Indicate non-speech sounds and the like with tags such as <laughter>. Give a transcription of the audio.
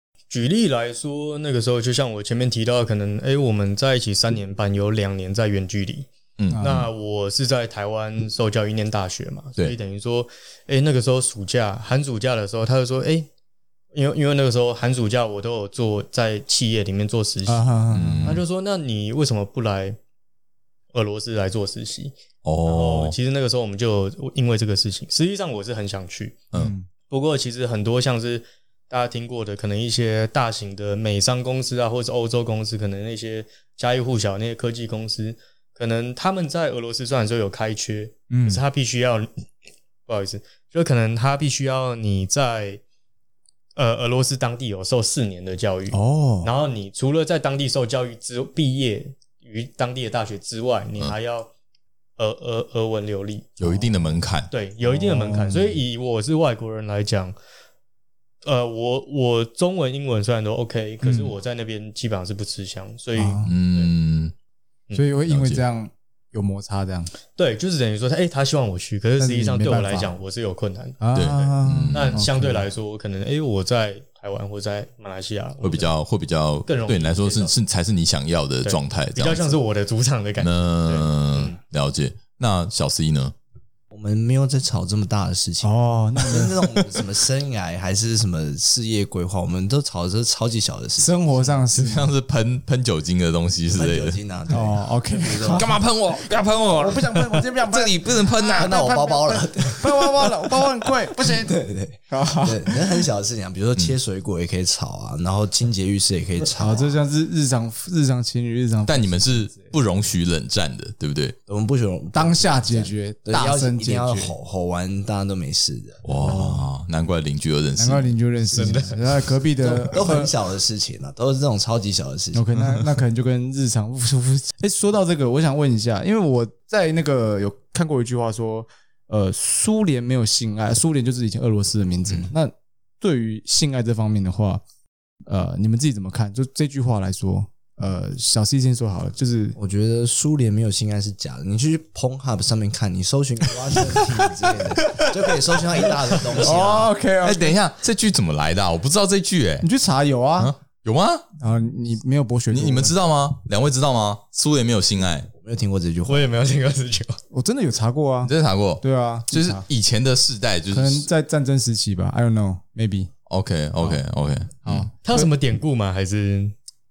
举例来说，那个时候就像我前面提到，可能诶，我们在一起三年半，有两年在远距离。嗯那我是在台湾受教育念大学嘛，所对以等于说，诶，那个时候暑假寒暑假的时候，他就说，诶，因为因为那个时候寒暑假我都有做在企业里面做实习，啊哈哈，嗯他就说，那你为什么不来俄罗斯来做实习？哦哦，，其实那个时候我们就有因为这个事情，实际上我是很想去，嗯不过其实很多像是大家听过的，可能一些大型的美商公司啊，或者是欧洲公司，可能那些家喻户晓那些科技公司，可能他们在俄罗斯虽然说有开缺，嗯可是他必须要，不好意思，就可能他必须要你在呃俄罗斯当地有受四年的教育，哦，然后你除了在当地受教育之毕业于当地的大学之外，嗯你还要俄俄俄文流利。有一定的门槛。对，有一定的门槛。哦所以以我是外国人来讲，呃，我我中文、英文虽然都 OK，可是嗯我在那边基本上是不吃香，所以、啊嗯，所以会因了为解这样有摩擦这样对，就是等于说他，哎、他希望我去，可是实际上但是你没对我办法来讲，我是有困难。啊对嗯那相对 OK 来说，可能哎、我在台湾或在马来西亚会比较会比较更容易对你来说接是受是才是你想要的对状态，比这较样像子。是我的主场的嗯感觉。那对嗯了解。那小 C 呢？我们没有在吵这么大的事情。哦，那就是那种什么生涯还是什么事业规划，我们都吵这超级小的事情，生活上 <laughs> 是像是喷喷酒精的东西之喷类酒的。精啊，对，哦，OK，干嘛喷我？不要喷我！不想喷，我这边不这想里不能喷呐喷到我包包了，喷包包了，我包包很贵，不行。 <laughs> 对 <laughs> 对哦对，那很小的事情啊，比如说切水果也可以吵啊，然后清洁浴室也可以吵好，啊，这像是日常日常情侣日常，但你们是不容许冷战的，对不对？我们不喜欢当下解决，对大要声一定解要决。吼吼完，大家都没事 <laughs> 的，哇，难怪邻居有认识难怪邻居认识你，然后隔壁的呃都很小的事情啊，都是这种超级小的事情。 OK，那那可能就跟日常 <laughs> 哎，说到这个，我想问一下，因为我在那个有看过一句话说，呃，苏联没有性爱，苏联就是以前俄罗斯的名字。嗯那对于性爱这方面的话，呃，你们自己怎么看？就这句话来说，呃，小 C 先说好了，就是我觉得苏联没有性爱是假的，你去 Pornhub 上面看，你搜寻 Russian Tea 之类的，就可以搜寻到一大堆东西啊。 OK 哎、等一下，这句怎么来的、啊？我不知道这句、哎你，去查有啊，啊，有吗？然后你没有博学，你你们知道吗？两位知道吗？苏联没有性爱，我没有听过这句话，我也没有听过这句话，我真的有查过啊你，真的查过？对啊，就是有查以前的世代，就可能是在战争时期吧，I don't know，maybe。 OK 嗯 OK OK，好，他有什么典故吗？还是